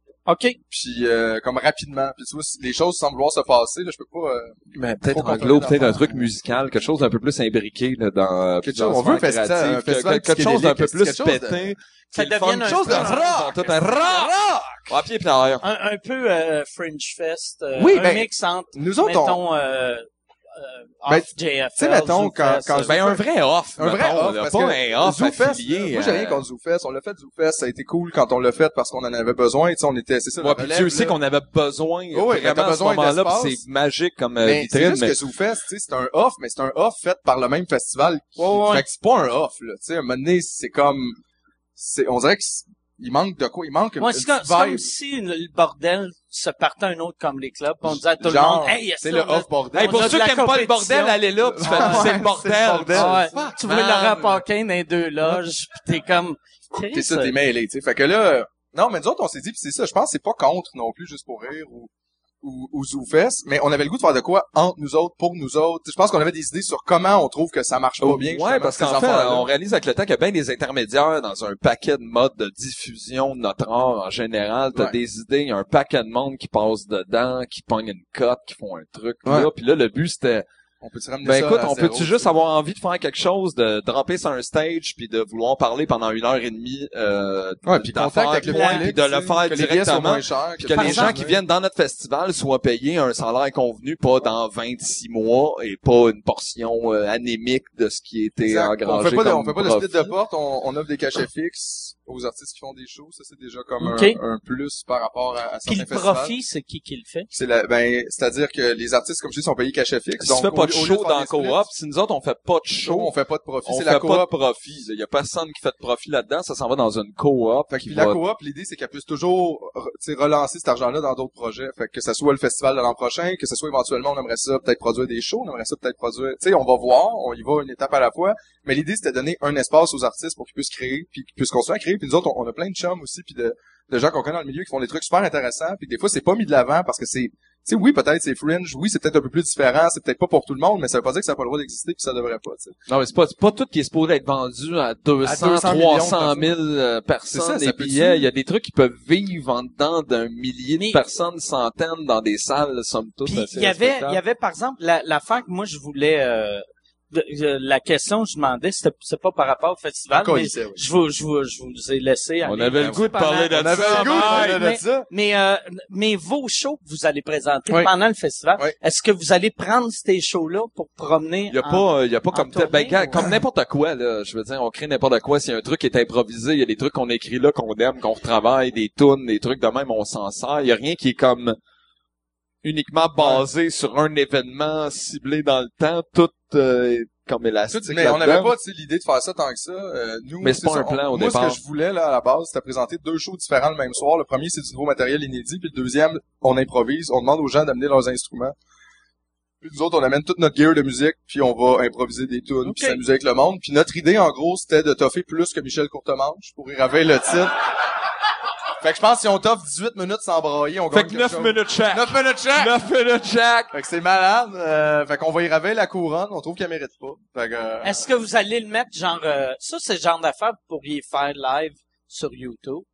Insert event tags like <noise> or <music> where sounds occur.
OK. puis euh, comme rapidement, puis tu vois, si les choses semblent vouloir se passer, là, je peux pas... euh, Mais Faut peut-être qu'on anglo, parle peut-être d'enfants. un truc musical, quelque chose d'un peu plus imbriqué là, dans euh, Quelque dans chose, la on veut un sphère festival- créative, un festival que- quelque chose d'un peu psychédélique, plus quelque chose de- pété. Ça qui est le devienne fun. un Quelque chose de peu- rock, tout un rock, à pied plein Un, un peu euh, Fringe Fest. euh, Oui, un ben, mix entre, Nous autres, on... mettons, euh, euh, Ben, off JFL. tu sais, mettons, Zoofest, quand- quand euh, je- Ben un vrai off, un vrai mettons, off, là, parce pas que un off Zoofest, affilié. moi j'ai euh, rien contre Zoufest, on l'a fait Zoufest, ça a été cool quand on l'a fait parce qu'on en avait besoin, tu sais, on était, c'est ça, Ouais, la puis relève, Dieu sait là. qu'on avait besoin Oh oui, vraiment t'as à ce besoin moment-là, d'espace. puis c'est magique comme euh, Mais c'est vitrine. juste Mais que Zoufest, tu sais, c'est un off, mais c'est un off fait par le même festival. qui- Ouais, ouais. Fait que c'est pas un off, là. Tu sais, à un moment donné, c'est comme, c'est, on dirait qu'il manque de quoi? Il manque Moi, une c'est comme, petite c'est comme vibe. si une- le bordel se partait à un autre Comedy Club, pis on disait à tout le Genre, monde, hey, c'est le off bordel. Hey, pour On a ceux de qui la aiment pas le compétition. bordel, allez là, puis tu <laughs> fais, Ouais, c'est le bordel. bordel. Ah tu vois man. Laurent Paquin dans les deux loges, pis t'es comme, Chris, T'es ça, t'es mêlé, tu sais. Fait que là, euh, non, mais nous autres, on s'est dit, pis c'est ça, je pense que c'est pas contre non plus, juste pour rire ou, ou, ou Zoufest, mais on avait le goût de faire de quoi entre nous autres, pour nous autres. Tu sais, Je pense qu'on avait des idées sur comment on trouve que ça marche pas bien. Oh, ouais, justement, parce ces qu'en fait, affaires-là. on réalise avec le temps qu'il y a bien des intermédiaires dans un paquet de modes de diffusion de notre art en général. T'as Ouais. des idées, il y a un paquet de monde qui passe dedans, qui pogne une cote, qui font un truc. Ouais. Là. Puis là, le but, c'était, on peut-tu ramener ben ça écoute, à on zéro, peut-tu juste sais? avoir envie de faire quelque chose, de dramper sur un stage, puis de vouloir parler pendant une heure et demie euh, Ouais, puis d'affaires, contact avec le puis- public, puis de le tu sais, faire que les billets soient directement. moins chers, Puis que par les gens exemple, qui ouais. viennent dans notre festival soient payés un salaire convenu, pas dans 26 mois et pas une portion euh, anémique de ce qui était Exact. engrangé. On fait pas de, comme on fait pas de profit. split de porte, on, on offre des cachets fixes. aux artistes qui font des shows, ça c'est déjà comme un- Ok. un, plus par rapport à, à Puis certains le festivals. profit, c'est qui qui le fait? C'est la, ben, c'est-à-dire que les artistes, comme je dis, sont payés cachet fixe. Si tu fais au- pas de au lieu show faire dans des coop, splits, si nous autres on fait pas de show, show, on fait pas de profit. on C'est fait la pas coop. de profit. Il y a personne qui fait de profit là-dedans. Ça s'en va dans une coop. Fait que qui puis la va- coop, l'idée c'est qu'elle puisse toujours re- tu sais, relancer cet argent-là dans d'autres projets. Fait que ce soit le festival de l'an prochain, que ce soit éventuellement on aimerait ça peut-être produire des shows, on aimerait ça peut-être produire. Tu sais, on va voir, on y va une étape à la fois. Mais l'idée c'était de donner un espace aux artistes pour qu'ils puissent créer, puis qu'ils puissent continuer à créer. Puis nous autres, on, on a plein de chums aussi, puis de, de gens qu'on connaît dans le milieu qui font des trucs super intéressants. Puis que des fois c'est pas mis de l'avant parce que c'est, tu sais, oui peut-être c'est fringe, oui c'est peut-être un peu plus différent, c'est peut-être pas pour tout le monde, mais ça veut pas dire que ça n'a pas le droit d'exister, puis ça devrait pas. tu sais. Non, mais c'est pas, c'est pas tout qui est supposé être vendu à 200, 200 millions de 300 000 euh, C'est ça, personnes, ça des peut-tu- billets. Il y a des trucs qui peuvent vivre en dedans d'un millier Mais- de personnes, centaines, dans des salles, somme toute. Puis assez il y avait, il respectables. y avait par exemple la, la fin que moi je voulais. euh, de- de- la question que je demandais, c'était- c'est pas par rapport au festival, Encore Ah, mais ici, oui. je vous, je vous, je vous ai laissé. On aller avait le goût de pendant- parler de on avait ça, le goût de mais- parler de Mais- ça. Ah, Mais, euh, mais vos shows que vous allez présenter Oui. pendant le festival, Oui. est-ce que vous allez prendre ces shows-là pour promener Il y a en- pas, euh, il y a pas en comme, tel- ben, tournée, gars, ou- comme n'importe quoi, là. Je veux dire, on crée n'importe quoi. S'il y a un truc qui est improvisé, il y a des trucs qu'on écrit là, qu'on aime, qu'on retravaille, des tunes, des trucs de même, on s'en sert. Il y a rien qui est comme uniquement basé sur un événement ciblé dans le temps, tout, euh, est comme élastique. mais on n'avait là-dedans. pas tu sais, l'idée de faire ça tant que ça. Euh, nous, Mais c'est pas ça, un plan on- au moi, départ. ce que je voulais là à la base, c'était présenter deux shows différents le même soir. Le premier, c'est du nouveau matériel inédit, puis le deuxième, on improvise. On demande aux gens d'amener leurs instruments. Puis nous autres, on amène toute notre gear de musique, puis on va improviser des tunes, puis Ok. s'amuser avec le monde. Puis notre idée, en gros, c'était de toffer plus que Michel Courtemanche pour y raver le titre. <laughs> fait que je pense que si on toffe 18 minutes sans brailler, on Fait gagne que quelque 9 chose. minutes chaque. 9 minutes chaque! 9 minutes chaque. Fait que c'est malade. Euh, fait qu'on va y raver la couronne. On trouve qu'elle mérite pas. Fait que... euh, Est-ce que vous allez le mettre genre euh, ça c'est le genre d'affaire que vous pourriez faire live sur YouTube